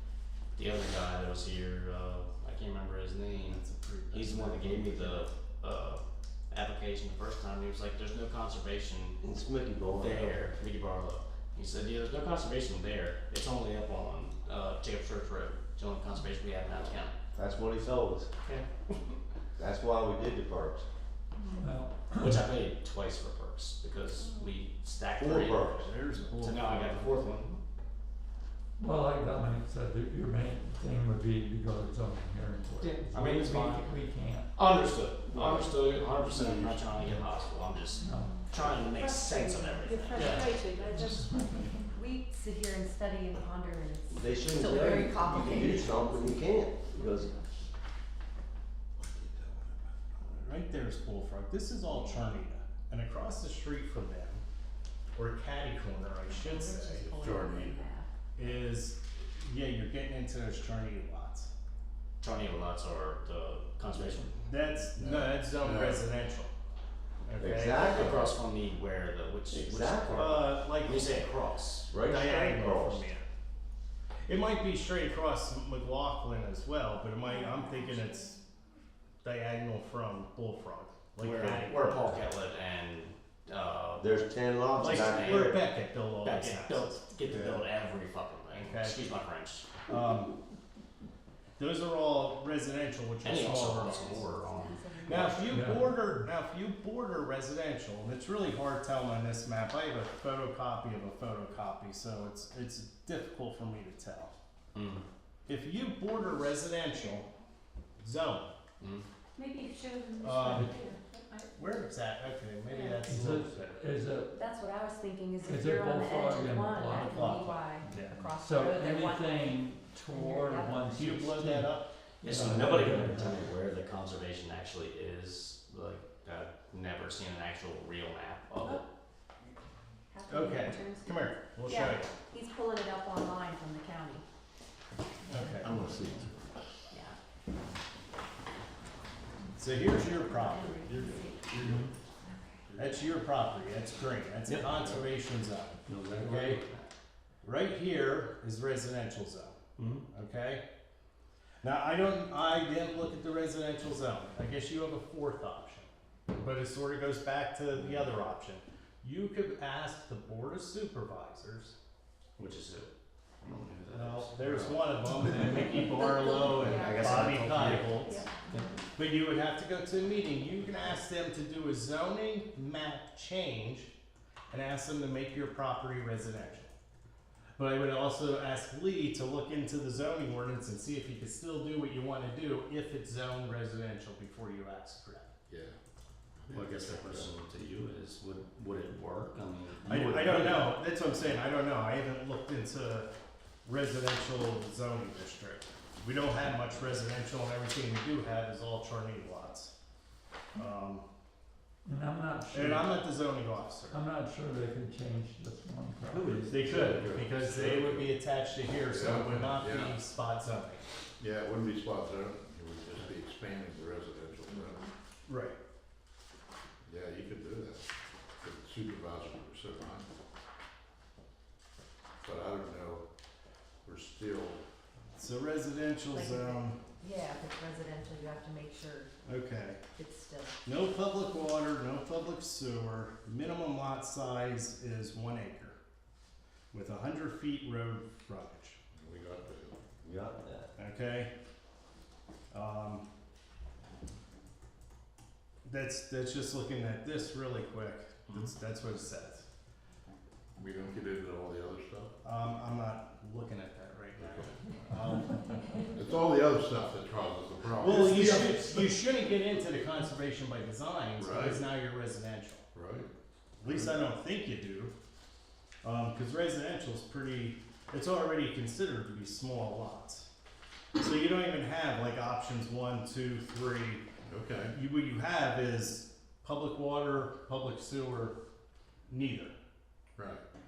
the other guy that was here, uh, I can't remember his name, he's the one that gave me the, uh, application the first time, he was like, there's no conservation It's Mickey Ball. there, Mickey Barlow. He said, yeah, there's no conservation there, it's only up on, uh, Jacob Church Road, it's the only conservation we have in Adams County. That's what he told us. Yeah. That's why we did the parks. Well, Which I paid twice for perks, because we stacked Four three, parks. There's the so now I got the fourth one. well, like Dominic said, your- your main thing would be to go to zoning hearing board. Yeah, I mean, it's We- fine. We, we can't, Understood. Understood. 100%. I'm not trying to get hostile. I'm just no. trying to make sense of everything. It's Yeah. frustrating, I just, We sit here and study and ponder and it's They shouldn't Still tell you, very you can do complicated. something, you can't, because Right there is Bullfrog. This is all Charnita. And across the street from them, or Caddy Corner, I should say, Jordan. is, yeah, you're getting into those Charnita lots. Tornado lots are the conservation. That's, no, No. that's zone No. residential. Okay? Exactly. Across from the where the which Exactly. which uh, Uh, like. you say across. right straight diagonal across. from there. It might be straight across McLaughlin as well, but it might, I'm thinking it's diagonal from Bullfrog. Like where Caddy where Corner. Paul Catlett and uh There's ten lots Like, back we're there. back at Bill that Lawless. get built get to Yeah. build every fucking thing. Okay. Excuse my French. Um, those are all residential, which And are he also smaller. runs an order on Now, if you Yeah. border, now if you border residential, and it's really hard telling on this map. I have a photocopy of a photocopy, so it's it's difficult for me to tell. mm. If you border residential zone, Mm. maybe it shows in this Uh, right Um, here, but I, where is that? Okay, maybe that's Is a little it, bit. is it, That's what I was thinking, is Is if there you're on the bullfrog edge of and one, that could be block? why Yeah. across the so road at one. anything toward Yeah. one Do you sixteen? blow that up? Yeah, so nobody can ever tell me where the conservation actually is. Like I've never seen an actual real map of it. How can we Okay. turn some- Come here, we'll show Yeah. you. He's pulling it up online from the county, Okay. I'm gonna see. yeah. So here's your property. Everybody You're can good. see it. You're good. That's your property. That's green. That's a Yep. conservation zone. No, Okay. Right here is residential zone, Mm-hmm. okay? Now, I don't, I didn't look at the residential zone. I guess you have a fourth option. But it sort of goes back to the other option. You could ask the board of supervisors. Which is who? I don't know who that Well, is. there's one of them, and Mickey Barlow I and guess Bobby I'm Knievel. Yeah. But you would have to go to a meeting. You can ask them to do a zoning map change and ask them to make your property residential. But I would also ask Lee to look into the zoning ordinance and see if you can still do what you want to do if it's zoned residential before you ask for that. Yeah. Well, I guess the question to you is, would, would it work? I mean. I, you would I don't think- know. That's what I'm saying. I don't know. I haven't looked into residential zoning district. We don't have much residential and everything we do have is all Charney lots. Um, And I'm not sure, and I'm not the zoning officer. I'm not sure they can change this one property. They could, because they would be attached to here, so it would not Yeah. be spot zoning. Yeah, it wouldn't be spot zoning, it would just be expanding the residential zone. Right. Yeah, you could do that, but the supervisor would sit on. it. But I don't know, we're still, So residential Like- zone, Yeah, if it's residential, you have to make sure okay. it's still, No public water, no public sewer, minimum lot size is one acre with a hundred feet road frontage, we got the, Got that. okay? Um, that's, that's just looking at this really quick, that's, Mm-hmm. that's what it says. we don't get into all the other stuff. Um, I'm not looking at that right now. Um, It's all the other stuff that causes the problem. Well, It's you the other should, stuff. you shouldn't get into the conservation by design, because Right. Mm-hmm. now you're residential. Right, At least I don't think you do. Um, cause residential's pretty, it's already considered to be small lots. So you don't even have like options one, two, three. okay, You, what you have is public water, public sewer, neither. right.